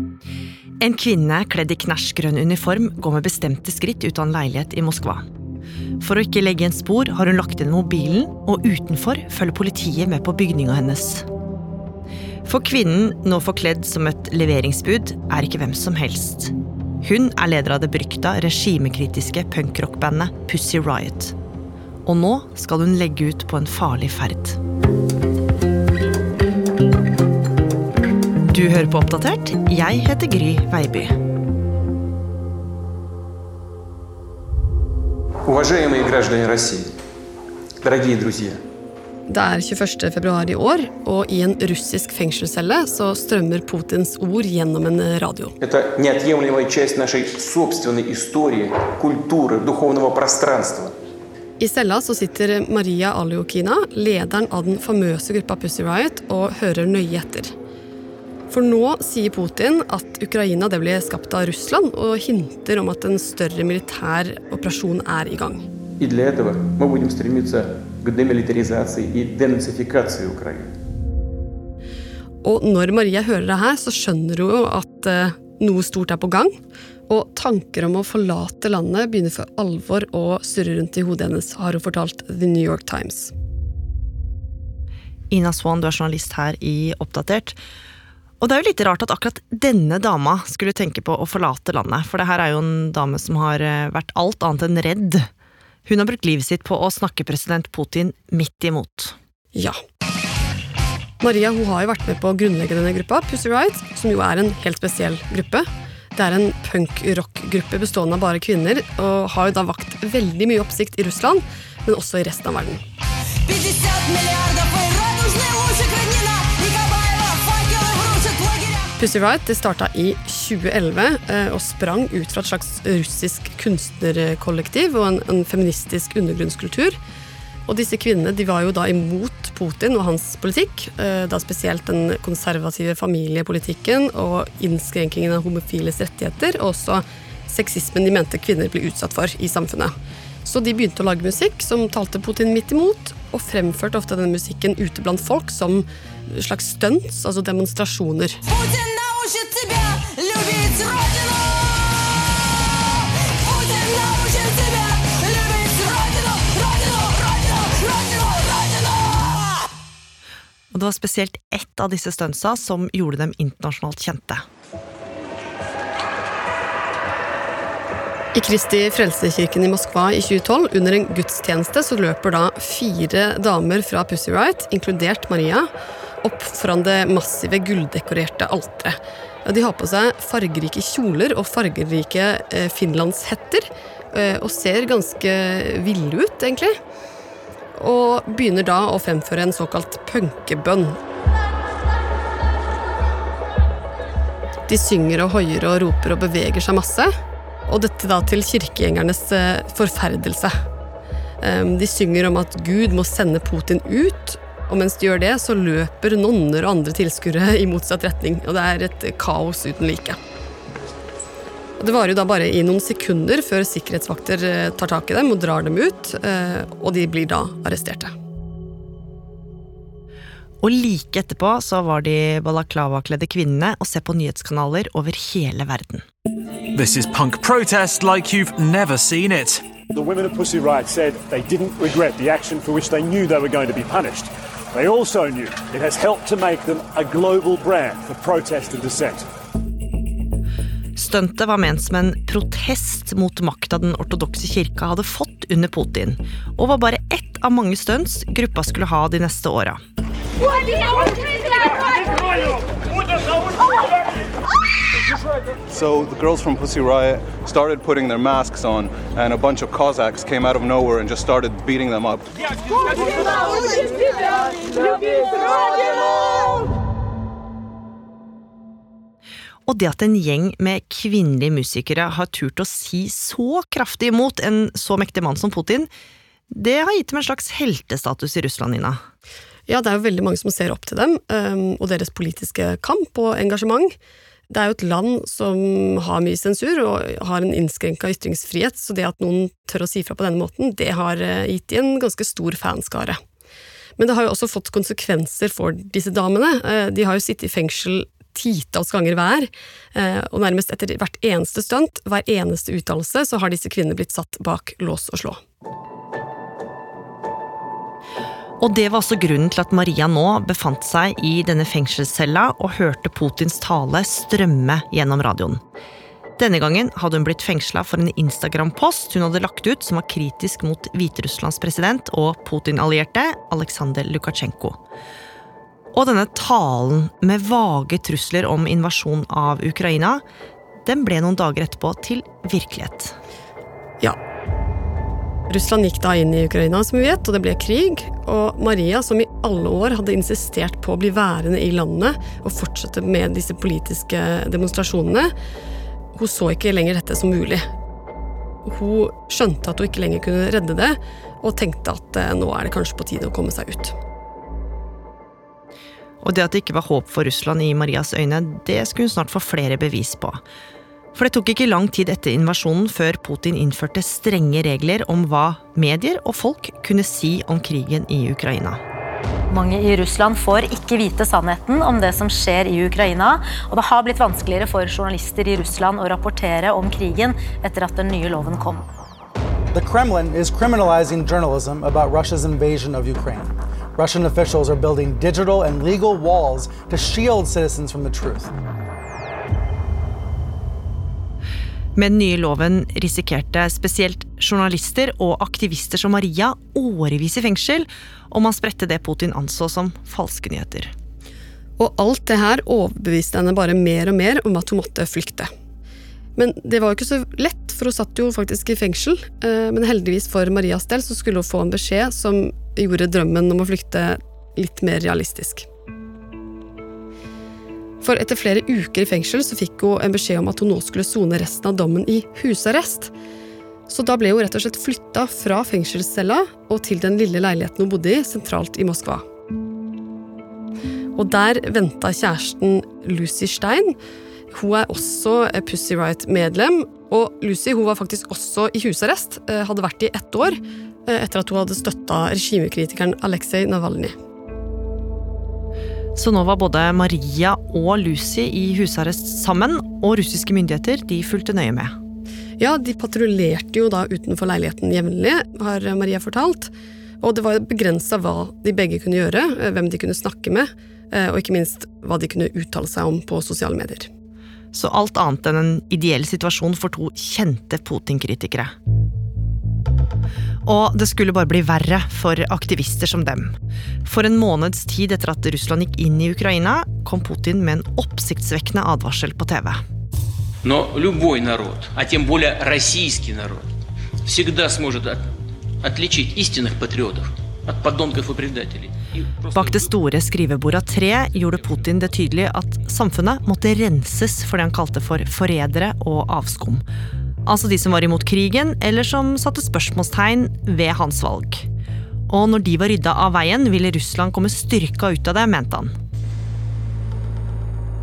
En kvinne kledd i knæsjgrønn uniform går med bestemte skritt ut av en leilighet i Moskva. For å ikke legge igjen spor har hun lagt inn mobilen, og utenfor følger politiet med på bygninga hennes. For kvinnen, nå forkledd som et leveringsbud, er ikke hvem som helst. Hun er leder av det berykta regimekritiske punkrockbandet Pussy Riot. Og nå skal hun legge ut på en farlig ferd. Du hører på Oppdatert. Jeg heter Gry Veiby. Det er 21. februar i år, og i en russisk fengselscelle så strømmer Putins ord gjennom en radio. Det er en i cella så sitter Maria Aliokina, lederen av den famøse gruppa Pussy Riot, og hører nøye etter. For nå sier Putin at Ukraina det ble skapt av Russland, og hinter om at en større militær operasjon er i gang. Og når Maria hører det her, så skjønner hun at eh, noe stort er på gang. Og tanker om å forlate landet begynner for alvor å surre rundt i hodet hennes, har hun fortalt The New York Times. Ina Swan, du er journalist her i Oppdatert. Og det er jo litt rart at akkurat denne dama skulle tenke på å forlate landet, for det her er jo en dame som har eh, vært alt annet enn redd. Hun har brukt livet sitt på å snakke president Putin midt imot. Ja. Maria hun har jo vært med på å grunnlegge denne gruppa, Pussy Riot, som jo er en helt spesiell gruppe. Det er en punk-rock-gruppe bestående av bare kvinner, og har jo da vakt veldig mye oppsikt i Russland, men også i resten av verden. Pussy Riot det starta i 2011 eh, og sprang ut fra et slags russisk kunstnerkollektiv og en, en feministisk undergrunnskultur. Og disse kvinnene de var jo da imot Putin og hans politikk. Eh, da spesielt den konservative familiepolitikken og innskrenkingen av homofiles rettigheter. Og også sexismen de mente kvinner ble utsatt for i samfunnet. Så de begynte å lage musikk som talte Putin midt imot, og fremførte ofte denne musikken ute blant folk som slags stunts, altså demonstrasjoner. Putin научит тебя любить родину! Og det var spesielt ett av disse stuntsa som gjorde dem internasjonalt kjente. I Kristi Frelsekirken i Moskva i 2012, under en gudstjeneste, så løper da fire damer fra Pussy Riot, inkludert Maria, opp foran det massive gulldekorerte alteret. De har på seg fargerike kjoler og fargerike eh, finlandshetter, eh, og ser ganske ville ut, egentlig. Og begynner da å fremføre en såkalt punkebønn. De synger og hoier og roper og beveger seg masse. Og dette da til kirkegjengernes eh, forferdelse. De synger om at Gud må sende Putin ut, og mens de gjør det, så løper nonner og andre tilskuere i motsatt retning. Og det er et kaos uten like. Det varer jo da bare i noen sekunder før sikkerhetsvakter eh, tar tak i dem og drar dem ut, eh, og de blir da arresterte. Og like etterpå så var de balaklava-kledde kvinnene og se på nyhetskanaler over hele verden. This is punk protest like you've never seen it. The women of Pussy Riot said they didn't regret the action for which they knew they were going to be punished. They also knew it has helped to make them a global brand for protest and dissent. Stuntet var ment som en protest mot makta den ortodokse kirka hadde fått under Putin, og var bare ett av mange stunts gruppa skulle ha de neste åra. So the girls from Pussy Riot started putting their masks on, and a bunch of Cossacks came out of nowhere and just started beating them up. Og det at en gjeng med kvinnelige musikere har turt å si så kraftig imot en så mektig mann som Putin, det har gitt dem en slags heltestatus i Russland, Nina. Ja, det er jo veldig mange som ser opp til dem, og deres politiske kamp og engasjement. Det er jo et land som har mye sensur og har en innskrenka ytringsfrihet, så det at noen tør å si fra på denne måten, det har eh, gitt de en ganske stor fanskare. Men det har jo også fått konsekvenser for disse damene. Eh, De har jo sittet i fengsel titalls ganger hver, eh, og nærmest etter hvert eneste stunt, hver eneste uttalelse, så har disse kvinnene blitt satt bak lås og slå. Og det var også grunnen til at Maria nå befant seg i denne fengselscella og hørte Putins tale strømme gjennom radioen. Denne gangen hadde hun blitt fengsla for en Instagram-post hun hadde lagt ut som var kritisk mot Hviterusslands president og Putin-allierte Aleksandr Lukasjenko. Og denne talen med vage trusler om invasjon av Ukraina, den ble noen dager etterpå til virkelighet. Ja. Russland gikk da inn i Ukraina, som vi vet, og det ble krig. Og Maria, som i alle år hadde insistert på å bli værende i landet og fortsette med disse politiske demonstrasjonene, hun så ikke lenger dette som mulig. Hun skjønte at hun ikke lenger kunne redde det, og tenkte at eh, nå er det kanskje på tide å komme seg ut. Og det at det ikke var håp for Russland i Marias øyne, det skulle hun snart få flere bevis på. For det tok ikke lang tid etter invasjonen før Putin innførte strenge regler om hva medier og folk kunne si om krigen i Ukraina. Mange i Russland får ikke vite sannheten om det som skjer i Ukraina, og det har blitt vanskeligere for journalister i Russland å rapportere om krigen etter at den nye loven kom. The Kremlin is criminalizing journalism about Russia's invasion of Ukraine. Russian officials are building digital and legal walls to shield citizens from the truth. Med den nye loven risikerte spesielt journalister og aktivister som Maria årevis i fengsel og man spredte det Putin anså som falske nyheter. Og alt det her overbeviste henne bare mer og mer om at hun måtte flykte. Men det var jo ikke så lett, for hun satt jo faktisk i fengsel. eh, Men heldigvis for Marias del så skulle hun få en beskjed som gjorde drømmen om å flykte litt mer realistisk. For etter flere uker i fengsel så fikk hun en beskjed om at hun nå skulle sone resten av dommen i husarrest. Så da ble hun rett og slett flytta fra fengselscella og til den lille leiligheten hun bodde i, sentralt i Moskva. Og der venta kjæresten Lucy Stein. Hun er også Pussy Riot-medlem, og Lucy hun var faktisk også i husarrest. eh, Hadde vært i ett år eh, etter at hun hadde støtta regimekritikeren Aleksej Navalnyj. Så nå var både Maria og Lucy i husarrest sammen, og russiske myndigheter de fulgte nøye med. Ja, de patruljerte jo da utenfor leiligheten jevnlig, har Maria fortalt. Og det var begrensa hva de begge kunne gjøre, eh, hvem de kunne snakke med, eh, og ikke minst hva de kunne uttale seg om på sosiale medier så alt annet enn en ideell situasjon for to kjente Putin-kritikere. Og det skulle bare bli verre for aktivister som dem. For en måneds tid etter at Russland gikk inn i Ukraina, kom Putin med en oppsiktsvekkende advarsel på TV. Но любой народ, а тем более российский народ, всегда сможет отличить истинных патриотов от подонков и. Bak det store skrivebordet av tre gjorde Putin det tydelig at samfunnet måtte renses for det han kalte for forrædere og avskum. Altså de som var imot krigen, eller som satte spørsmålstegn ved hans valg. Og når de var rydda av veien, ville Russland komme styrka ut av det, mente han.